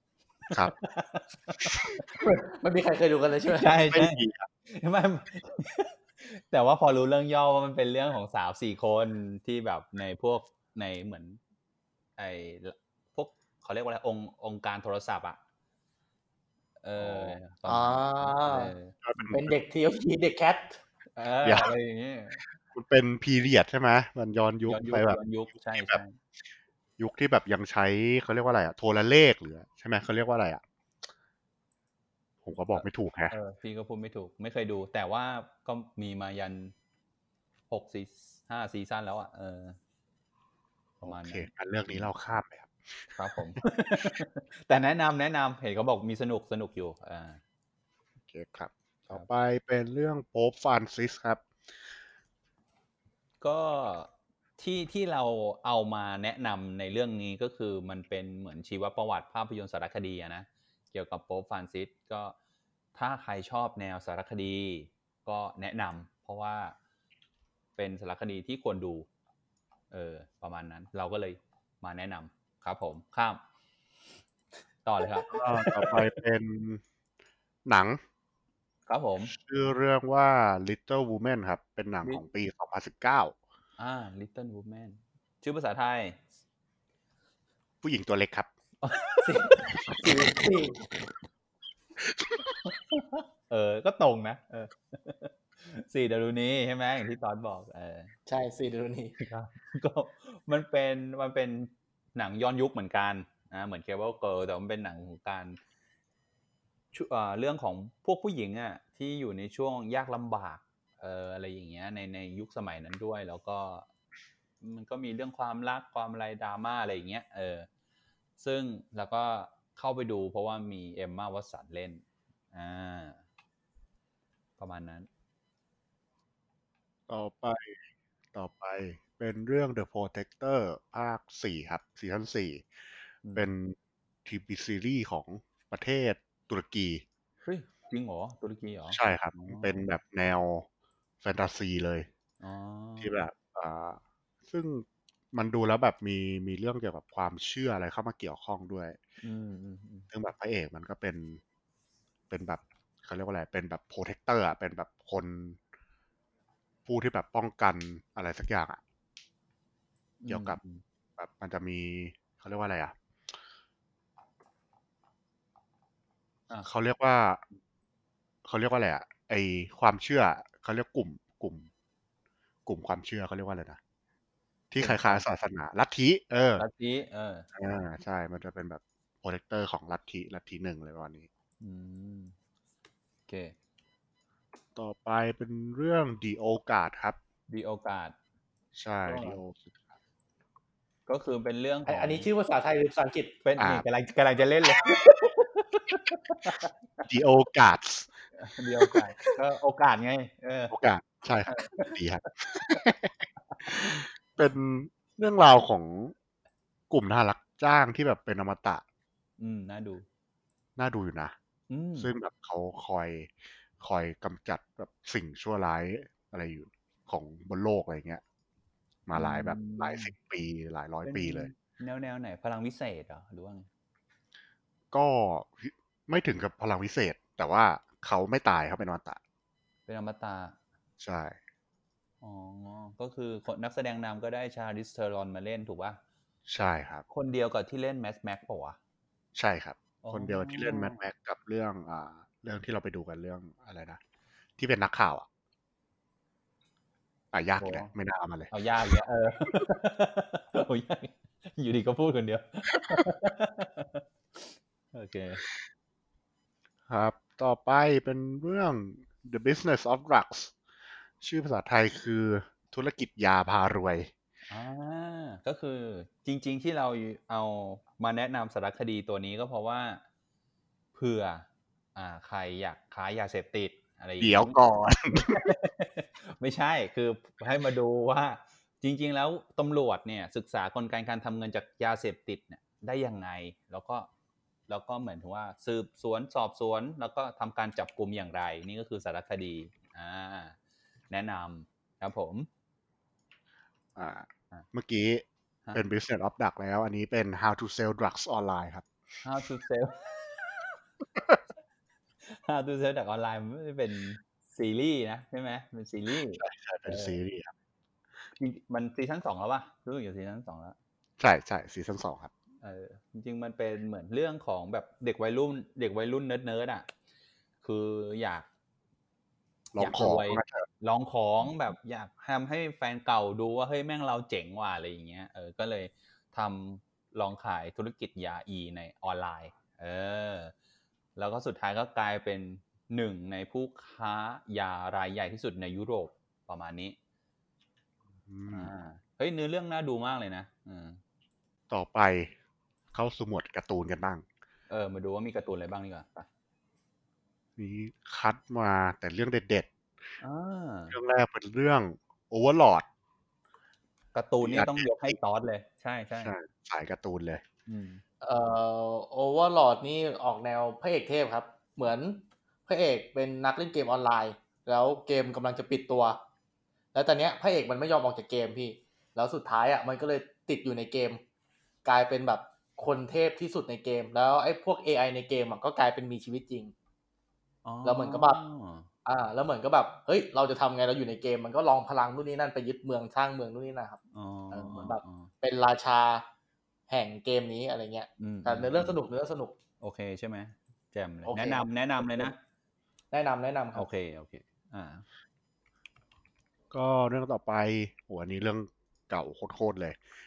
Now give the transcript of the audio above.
ครับ ไม่มีใครเคยดูกันเลยใช่ไหม ใช่ ไม่ ใช่ มีครับ ไม่แต่ว่าพอรู้เรื่องย่อว่ามันเป็นเรื่องของสาวสี่คนที่แบบในพวกในเหมือน ไอพวกเขาเรียกว่าอะไรองค์องค์การโทรศัพท์อ่ะเออประ อ่า มาณนั้นเออ เป็นเด็กทีโอทีเด็กแคท เออย่อา อะไรอย่างเงี้ย มันเป็นพีเรียดใช่ไหม มันย้อนยุค ย้อนยุค ไปแบบ ย้อนยุคใช่ ที่แบบ ใช่ ยุคที่แบบยังใช้เขาเรียกว่าอะไรอะโทรเลขหรือ ใช่ไหมเขาเรียกว่าอะไรอะผมก็บอกไม่ถูกแฮะ เออพี่ก็พูดไม่ถูก ไม่เคยดู แต่ว่าก็มีมายันหกซีห้าซีซั่นแล้วอ่ะเออ ประมาณ โอเค นั้น อันเรื่องนี้เราข้ามไปครับ ครับผม แต่แนะนำแนะนำเห็นเขาบอกมีสนุกสนุกอยู่อ่า โอเคครับ ต่อไปเป็นเรื่องโป๊ปฟรานซิสครับ ก็ที่ที่เราเอามาแนะนำในเรื่องนี้ก็คือมันเป็นเหมือนชีวประวัติภาพยนตร์สารคดีอะนะ เกี่ยวกับโป๊ปฟรานซิสก็ถ้าใครชอบแนวสารคดีก็แนะนำเพราะว่าเป็นสารคดีที่ควรดู เออ ประมาณนั้น เราก็เลยมาแนะนำครับผมข้าม ต่อเลยครับ ก็ต่อไปเป็นหนัง ครับผม ชื่อเรื่องว่า Little Women ครับ เป็นหนังของปี 2019 อ่า Little Woman ชื่อภาษาไทย ผู้หญิงตัวเล็กครับ สี่สี่สี่ เออ ก็ตรงนะ เออ สี่เดรูนี้ใช่ไหมอย่างที่ตอนบอก เออ ใช่สี่เดูนี่ ก็มันเป็นมันเป็นหนังย้อนยุคเหมือนกันนะเหมือนเคเบิลเกิร์ลแต่มันเป็นหนังของการชุเอ่อเรื่องของพวกผู้หญิงอ่ะที่อยู่ในช่วงยากลำบากเอ่ออะไรอย่างเงี้ยในในยุคสมัยนั้นด้วย แล้วก็มันก็มีเรื่องความรักความอะไรดราม่าอะไรอย่างเงี้ยเออซึ่งแล้วก็เข้าไปดูเพราะว่ามีเอมมาวัตสันเล่นอ่าประมาณนั้น ต่อไป ต่อไป เป็นเรื่อง The Protector ภาคสี่ครับซีซั่นสี่ อืม เป็นทีวีซีรีส์ของประเทศตุรกี เฮ้ยจริงเหรอตุรกีเหรอ ใช่ครับ อ๋อ เป็นแบบแนวแฟนตาซีเลย อ๋อ ที่แบบอ่าซึ่งมันดูแล้วแบบมีมีเรื่องเกี่ยวกับความเชื่ออะไรเข้ามาเกี่ยวข้องด้วย อืมอืมอืม ซึ่งแบบพระเอกมันก็เป็นเป็นแบบเขาเรียกว่าอะไร เป็นแบบโปรเทคเตอร์อะเป็นแบบคนผู้ที่แบบป้องกันอะไรสักอย่างอะ เกี่ยวกับ อืม แบบมันจะมีเขาเรียกว่าอะไรอ่ะ อ่ะ เขาเรียกว่าเขาเรียกว่าอะไรอ่ะไอความเชื่อเขาเรียกกลุ่มกลุ่ม กลุ่มความเชื่อเขาเรียกว่าอะไรนะที่คล้ายๆศาสนาลัทธิเออ ลัทธิเออ อ่าใช่ มันจะเป็นแบบโปรเทคเตอร์ของลัทธิลัทธิหนึ่งเลยวันนี้ อืมโอเค ต่อไปเป็นเรื่องดีโอกาสครับ ดีโอกาส ใช่ ก็ ดีโอ ก็คือเป็นเรื่องข ไอ้ อง อันนี้ชื่อภาษาไทยหรือภาษาอังกฤษ เป็น อ่า นี่กำลังกำลังจะเล่นเลย ดีโอกาส ดีโอกาสก็โอกาสไง เออ โอกาสใช่ครับดีครับ เป็นเรื่องราวของกลุ่มน่ารักจ้างที่แบบเป็นอมตะ อืมน่าดู น่าดูอยู่นะ อืม ซึ่งแบบเขาคอยคอยกำจัดแบบสิ่งชั่วร้ายอะไรอยู่ของบนโลกอะไรเงี้ย มาหลายแบบหลายสิบปีหลายร้อยปีเลย นแนวแนวไหน พลังวิเศษเหรอหรือว่าไง ก็ไม่ถึงกับพลังวิเศษ แต่ว่าเขาไม่ตายเขาเป็นอมตะ เป็นอมตะ ใช่ อ๋อก็คือคนนักแสดงนำก็ได้ชาริสเทอรอนมาเล่นถูกป่ะ ใช่ครับ คนเดียวกับที่เล่นแมสแม็กป่าวะ ใช่ครับ อ๋อ คนเดียวที่เล่นแมทแม็กกับเรื่องอ่า เรื่องที่เราไปดูกันเรื่องอะไรนะที่เป็นนักข่าวอ่ะอ่ะยากอยู่แหละไม่น่าเอามาเลย เอายากเนี่ยเอ อ เอายากอยู่ดีก็พูดคนเดียว โอเค ครับ ต่อไปเป็นเรื่อง The Business of Drugs ชื่อภาษาไทยคือธุรกิจยาพารวย อ่า ก็คือจริง ๆ ที่เราเอามาแนะนำสารคดีตัวนี้ก็เพราะว่าเผื่อ อ่า ใครอยากค้ายาเสพติดอะไรอย่างนี้ เดี๋ยวก่อน ไม่ใช่คือให้มาดูว่า จริง ๆ แล้วตำรวจเนี่ย ศึกษากลไกการทำเงินจากยาเสพติดเนี่ยได้ยังไง แล้วก็แล้วก็เหมือนถึงว่า สืบสวนสอบสวน แล้วก็ทำการจับกลุ่มอย่างไร นี่ก็คือสารคดีอ่าแนะนำครับผม อ่า เมื่อกี้ ฮะ เป็น Business of Drugs แล้ว อันนี้เป็น How to Sell Drugs Online ครับ How to sell How to sell จากออนไลน์มันไม่ได้เป็นซีรีส์นะใช่ไหมเป็นซีรีส์ ใช่เป็น เออ ซีรีส์ครับ จริงมันซีซั่นสองแล้วป่ะรู้สึกอยู่ซีซั่นสองแล้ว ใช่ใช่ซีซั่นสองครับ เออจริงๆมันเป็นเหมือนเรื่องของแบบเด็กวัยรุ่น เด็กวัยรุ่นเนิร์ดเนิร์ดๆอ่ะคืออยาก ลองของ ยากรวย มาเถอะ ลองของแบบอยากทำให้แฟนเก่าดูว่าเฮ้ยแม่งเราเจ๋งว่ะอะไรอย่างเงี้ยเออก็เลยทำลองขายธุรกิจยาอีในออนไลน์เออแล้วก็สุดท้ายก็กลายเป็นหนึ่งในผู้ค้ายารายใหญ่ที่สุดในยุโรปประมาณนี้ อืม อ่าเฮ้ยเนื้อเรื่องน่าดูมากเลยนะอืม ต่อไปเข้าสหมวดการ์ตูนกันบ้าง เออมาดูว่ามีการ์ตูนอะไรบ้างดีกว่าไป นี้คัดมาแต่เรื่องเด็ด อ่า ๆ เรื่องแรกเป็นเรื่อง Overlord การ์ตูนนี่ต้องยกให้ซอสเลย ใช่ใช่ ใช่สายการ์ตูนเลย อืม เอ่อโอเวอร์ลอดนี่ออกแนวพระเอกเทพครับ เหมือนพระเอกเป็นนักเล่นเกมออนไลน์ แล้วเกมกำลังจะปิดตัว แล้วตอนเนี้ยพระเอกมันไม่ยอมออกจากเกมพี่ แล้วสุดท้ายอ่ะมันก็เลยติดอยู่ในเกม กลายเป็นแบบคนเทพที่สุดในเกม แล้วไอ้พวก AI ในเกมอ่ะก็กลายเป็นมีชีวิตจริง แล้วเหมือนกับแบบ อ่า แล้วเหมือนก็แบบเฮ้ยเราจะทำไงเราอยู่ในเกมมันก็ลองพลังนู่นนี่นั่นไปยึดเมืองสร้างเมืองนู่นนี่นะครับ อ๋อ เออเหมือนแบบ เป็นราชาแห่งเกมนี้อะไรเงี้ย อืม แต่เนื้อเรื่องสนุกเนื้อเรื่องสนุก โอเคใช่ไหมแจ่มเลย โอเค แนะนำ ครับ แนะนำเลยนะ แนะนำแนะนำครั โอบ เคโอเค อ่า ก็เรื่องต่อไปโหอัวนี้เรื่องเก่าโคตรๆเลย